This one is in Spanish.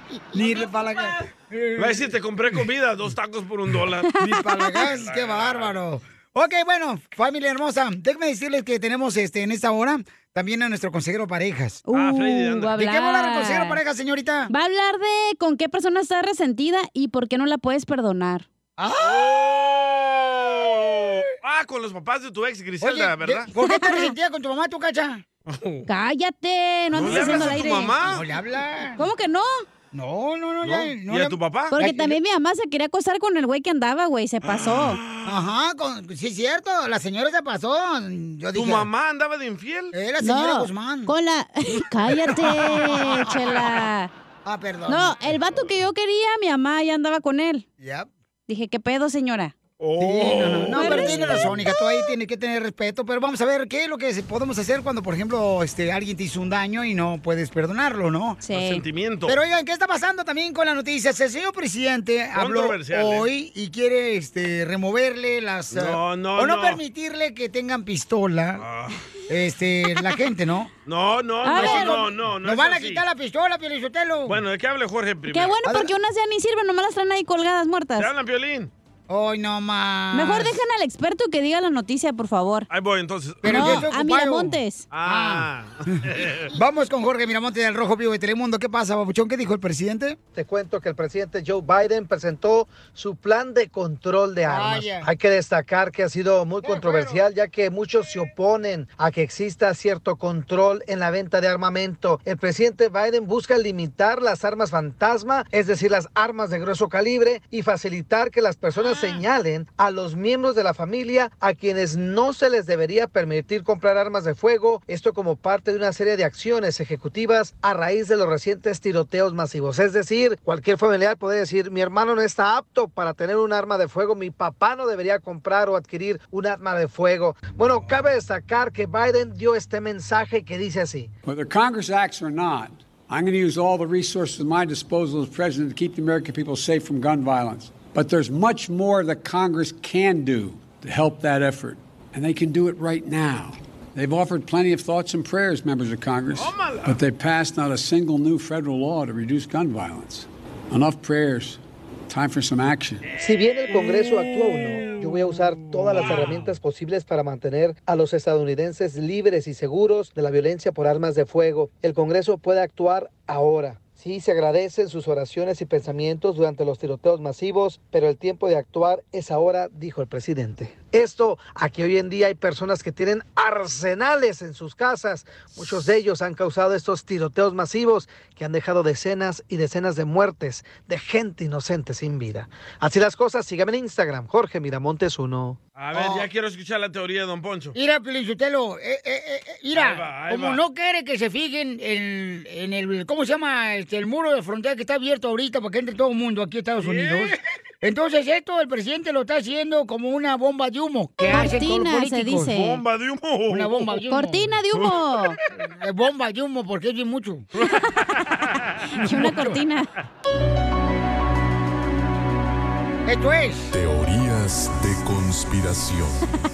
Ni para la gas. Va a decir, te compré comida, dos tacos por un dólar. Ni para la gas, qué bárbaro. Ok, bueno, familia hermosa, déjenme decirles que tenemos este en esta hora también a nuestro consejero parejas. Ah, Freddy, anda. va a ¿De qué va a hablar el hablar. consejero parejas, señorita? Va a hablar de con qué persona está resentida y por qué no la puedes perdonar. ¡Oh! Ah, con los papás de tu ex, Griselda, Oye, ¿verdad? ¿de- ¿Por qué te resentía con tu mamá, tu cacha? Cállate, no ¿No andes le hablas haciendo a al tu aire. mamá? No le habla. ¿Cómo que no? No, no, no, ya, no ¿Y a le- eh. tu papá? Porque también mi mamá se quería acosar con el güey que andaba, güey, se pasó. Ah. Ajá, con- sí es cierto, la señora se pasó. Yo ¿Tu dije, mamá andaba de infiel? Eh, la señora Guzmán. Con la. Cállate, chela. Ah, perdón. No, el vato que yo quería, mi mamá ya andaba con él. Ya. Dije, ¿qué pedo, señora? Oh. Sí, no, no, no, Me pero tiene respeto. razón, hija, tú ahí tienes que tener respeto, pero vamos a ver qué es lo que se- podemos hacer cuando, por ejemplo, este, alguien te hizo un daño y no puedes perdonarlo, ¿no? Sentimiento. Pero oigan, ¿qué está pasando también con las noticias? El señor presidente habló Controversial, ¿eh? hoy y quiere este, removerle las... eh, No, no, o no, no. Ah. permitirle que tengan pistola este, la gente, ¿no? No, no, A no, ver, no, no, no. Nos es van así. a quitar la pistola, Pielizotelo. Bueno, ¿de qué hable Jorge primero? Qué bueno, porque unas ya ni sirven, nomás las traen ahí colgadas muertas. ¿Te hablan, Piolín? Ay, no más. Mejor dejen al experto que diga la noticia, por favor. Ahí voy, entonces. no, a Miramontes. Ah. Vamos con Jorge Miramonte del Rojo Vivo de Telemundo. ¿Qué pasa, Babuchón? ¿Qué dijo el presidente? Te cuento que el presidente Joe Biden presentó su plan de control de armas. Vaya. Hay que destacar que ha sido muy controversial ya que muchos se oponen a que exista cierto control en la venta de armamento. El presidente Biden busca limitar las armas fantasma, es decir, las armas de grueso calibre, y facilitar que las personas Ah. señalen a los miembros de la familia a quienes no se les debería permitir comprar armas de fuego, esto como parte de una serie de acciones ejecutivas a raíz de los recientes tiroteos masivos. Es decir, cualquier familiar puede decir, mi hermano no está apto para tener un arma de fuego, mi papá no debería comprar o adquirir un arma de fuego. Bueno, cabe destacar que Biden dio este mensaje que dice así. Whether Congress acts or not, I'm going to use all the resources at my disposal as president to keep the American people safe from gun violence. But there's much more that Congress can do to help that effort, and they can do it right now. They've offered plenty of thoughts and prayers, members of Congress, but they passed not a single new federal law to reduce gun violence. Enough prayers. Time for some action. Si bien el Congreso actúa o no, yo voy a usar todas las herramientas posibles para mantener a los estadounidenses libres y seguros de la violencia por armas de fuego. El Congreso puede actuar ahora. Sí, se agradecen sus oraciones y pensamientos durante los tiroteos masivos, pero el tiempo de actuar es ahora, dijo el presidente. Esto a que hoy en día hay personas que tienen arsenales en sus casas. Muchos de ellos han causado estos tiroteos masivos que han dejado decenas y decenas de muertes de gente inocente sin vida. Así las cosas, síganme en Instagram, Jorge Miramontes 1. A ver, Oh. ya quiero escuchar la teoría de Don Poncho. Mira, Pielichotelo, eh, eh, eh, eh, mira, Ahí va, ahí como va. no quiere que se fijen en, en el, ¿cómo se llama? Este, el muro de frontera que está abierto ahorita para que entre todo el mundo aquí a ¿Eh? Estados Unidos. Entonces esto el presidente lo está haciendo como una bomba de humo. Que hacen todos los Cortina, se políticos. dice. Bomba de humo. Una bomba de humo. Cortina de humo. Eh, bomba de humo porque es bien mucho. Y una cortina. Esto es. Teorías de conspiración.